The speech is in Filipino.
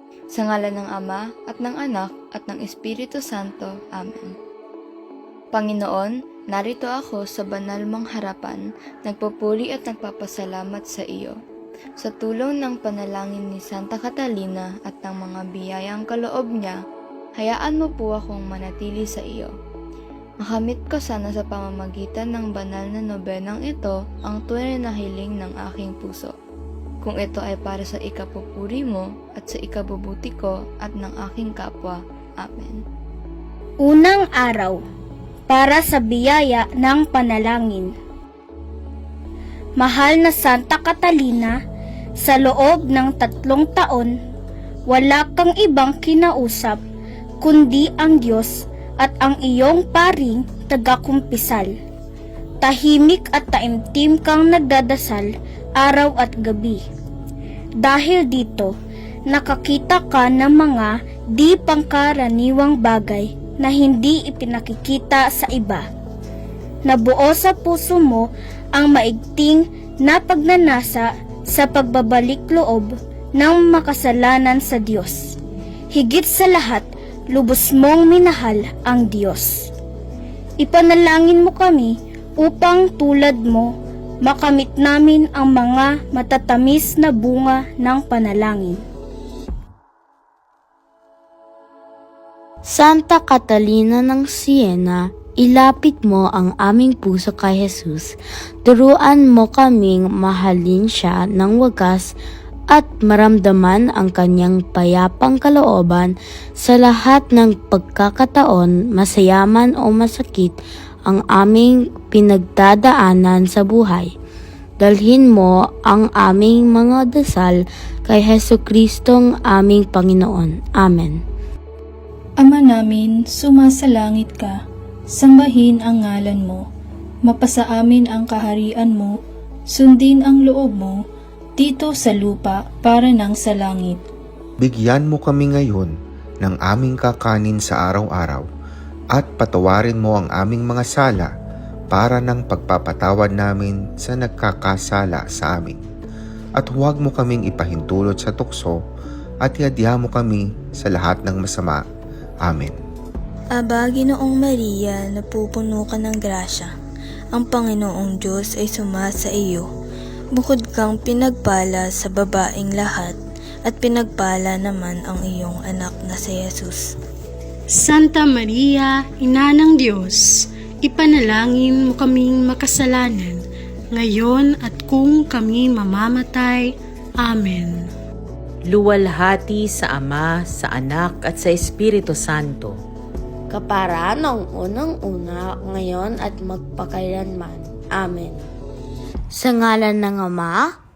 Sa ngalan ng Ama at ng Anak at ng Espiritu Santo. Amen. Panginoon, narito ako sa banal mong harapan, nagpupuri at nagpapasalamat sa iyo. Sa tulong ng panalangin ni Santa Catalina at ng mga biyayang kaloob niya, hayaan mo po akong manatili sa iyo. Makamit ko sana sa pamamagitan ng banal na nobenang ito ang tunay na hiling ng aking puso. Kung ito ay para sa ikapupuri mo at sa ikabubuti ko at ng aking kapwa. Amen. Unang araw para sa biyaya ng panalangin. Mahal na Santa Catalina, sa loob ng tatlong taon, wala kang ibang kinausap kundi ang Diyos at ang iyong paring tagakumpisal. Tahimik at taimtim kang nagdadasal araw at gabi. Dahil dito, nakakita ka ng mga di pangkaraniwang bagay na hindi ipinakikita sa iba. Nabuo sa puso mo ang maigting na pagnanasa sa pagbabalik loob ng makasalanan sa Diyos. Higit sa lahat, lubos mong minahal ang Diyos. Ipanalangin mo kami upang tulad mo makamit namin ang mga matatamis na bunga ng panalangin. Santa Catalina ng Siena, ilapit mo ang aming puso kay Jesus. Turuan mo kaming mahalin siya ng wagas at maramdaman ang kanyang payapang kalooban sa lahat ng pagkakataon, masayaman o masakit ang aming pinagdadaanan sa buhay. Dalhin mo ang aming mga dasal kay Heso Kristong aming Panginoon. Amen. Ama namin, sumasalangit ka, sambahin ang ngalan mo, mapasa amin ang kaharian mo, sundin ang loob mo, dito sa lupa para ng sa langit. Bigyan mo kami ngayon ng aming kakanin sa araw-araw at patawarin mo ang aming mga sala para ng pagpapatawad namin sa nagkakasala sa amin. At huwag mo kaming ipahintulot sa tukso at iadya mo kami sa lahat ng masama. Amen. Aba, Ginoong Maria, napupuno ka ng grasya. Ang Panginoong Diyos ay suma sa iyo. Bukod kang pinagpala sa babaing lahat, at pinagpala naman ang iyong anak na si Jesus. Santa Maria, Ina ng Diyos, ipanalangin mo kaming makasalanan, ngayon at kung kami mamamatay. Amen. luwalhati sa Ama, sa Anak at sa Espiritu Santo. Kapara ng unang-una, ngayon at magpakailanman. Amen. Sa ngalan ng Ama,